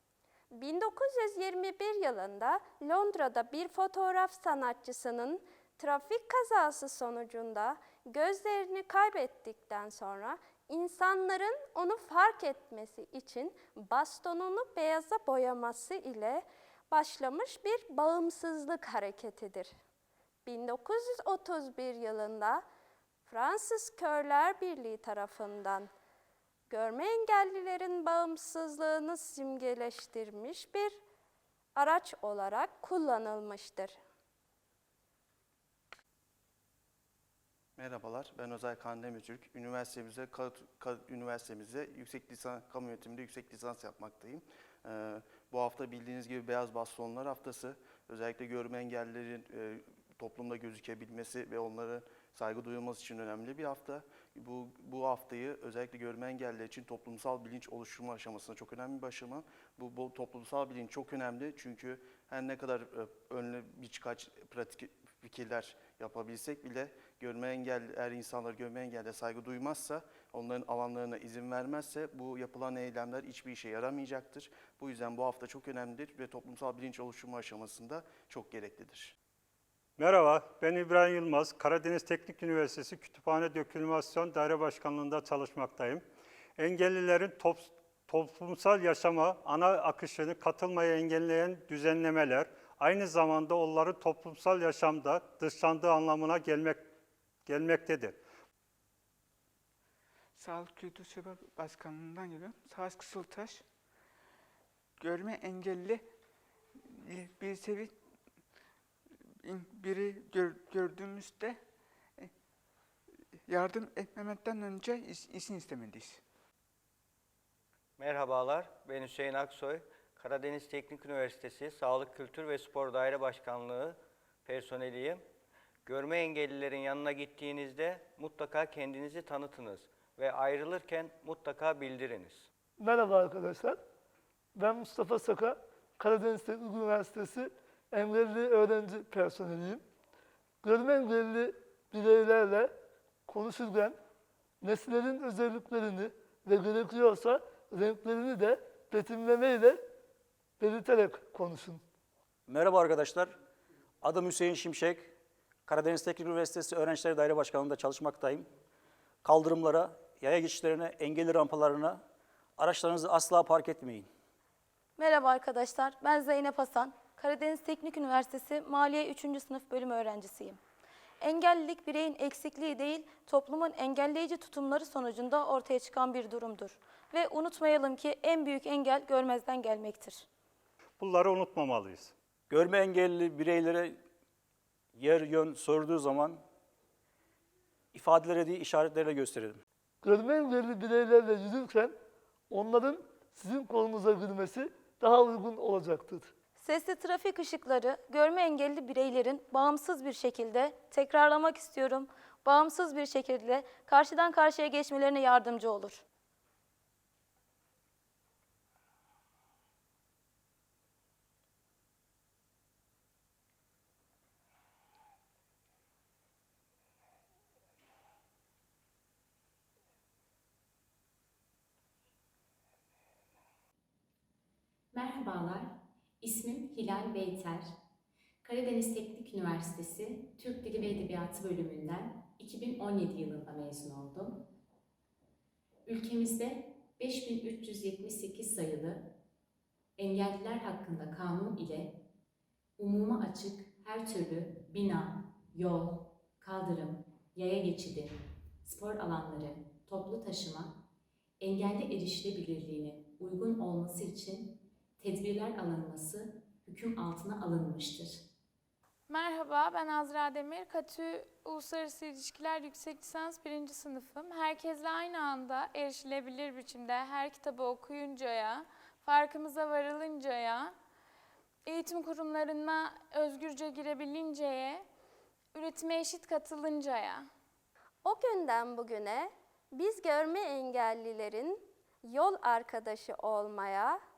1921 yılında Londra'da bir fotoğraf sanatçısının trafik kazası sonucunda gözlerini kaybettikten sonra insanların onu fark etmesi için bastonunu beyaza boyaması ile başlamış bir bağımsızlık hareketidir. 1931 yılında Fransız Körler Birliği tarafından görme engellilerin bağımsızlığını simgeleştirmiş bir araç olarak kullanılmıştır. Merhabalar, ben Özel Kandemircük. Üniversitemize, Ka- Ka- üniversitemize yüksek lisans, kamu yönetiminde yüksek lisans yapmaktayım. Ee, bu hafta bildiğiniz gibi Beyaz Bastonlar Haftası. Özellikle görme engellilerin e, toplumda gözükebilmesi ve onlara saygı duyulması için önemli bir hafta. Bu, bu haftayı özellikle görme engelliler için toplumsal bilinç oluşturma aşamasında çok önemli bir aşama. Bu, bu toplumsal bilinç çok önemli çünkü her ne kadar e, önüne birkaç pratik fikirler yapabilsek bile görme engelli, eğer insanlar görme engelliye saygı duymazsa, onların alanlarına izin vermezse bu yapılan eylemler hiçbir işe yaramayacaktır. Bu yüzden bu hafta çok önemlidir ve toplumsal bilinç oluşturma aşamasında çok gereklidir. Merhaba, ben İbrahim Yılmaz. Karadeniz Teknik Üniversitesi Kütüphane Dokümantasyon Daire Başkanlığı'nda çalışmaktayım. Engellilerin top- toplumsal yaşama ana akışını katılmaya engelleyen düzenlemeler, aynı zamanda onların toplumsal yaşamda dışlandığı anlamına gelmek gelmektedir. Sağlık Kültür Şube Başkanlığı'ndan geliyorum. Savaş Kısıltaş. Görme engelli bir sevi biri gör- gördüğümüzde e, yardım etmemekten önce izin istemeliyiz. Merhabalar, ben Hüseyin Aksoy. Karadeniz Teknik Üniversitesi Sağlık Kültür ve Spor Daire Başkanlığı personeliyim. Görme engellilerin yanına gittiğinizde mutlaka kendinizi tanıtınız ve ayrılırken mutlaka bildiriniz. Merhaba arkadaşlar. Ben Mustafa Saka, Karadeniz Teknik Üniversitesi engelli öğrenci personeliyim. Görme engelli bireylerle konuşurken nesnelerin özelliklerini ve gerekiyorsa renklerini de betimlemeyle belirterek konuşun. Merhaba arkadaşlar. Adım Hüseyin Şimşek. Karadeniz Teknik Üniversitesi Öğrencileri Daire Başkanlığı'nda çalışmaktayım. Kaldırımlara, yaya geçişlerine, engelli rampalarına araçlarınızı asla park etmeyin. Merhaba arkadaşlar, ben Zeynep Hasan. Karadeniz Teknik Üniversitesi Maliye 3. sınıf bölüm öğrencisiyim. Engellilik bireyin eksikliği değil, toplumun engelleyici tutumları sonucunda ortaya çıkan bir durumdur. Ve unutmayalım ki en büyük engel görmezden gelmektir. Bunları unutmamalıyız. Görme engelli bireylere yer yön sorduğu zaman ifadeleri değil işaretlerle gösterelim. Görme engelli bireylerle yürürken onların sizin kolunuza girmesi daha uygun olacaktır. Sesli trafik ışıkları görme engelli bireylerin bağımsız bir şekilde, tekrarlamak istiyorum, bağımsız bir şekilde karşıdan karşıya geçmelerine yardımcı olur. Merhabalar, ismim Hilal Beyter. Karadeniz Teknik Üniversitesi Türk Dili ve Edebiyatı bölümünden 2017 yılında mezun oldum. Ülkemizde 5378 sayılı engelliler hakkında kanun ile umuma açık her türlü bina, yol, kaldırım, yaya geçidi, spor alanları, toplu taşıma, engelli erişilebilirliğine uygun olması için tedbirler alınması hüküm altına alınmıştır. Merhaba, ben Azra Demir. Katü Uluslararası İlişkiler Yüksek Lisans 1. sınıfım. Herkesle aynı anda erişilebilir biçimde her kitabı okuyuncaya, farkımıza varılıncaya, eğitim kurumlarına özgürce girebilinceye, üretime eşit katılıncaya. O günden bugüne biz görme engellilerin yol arkadaşı olmaya,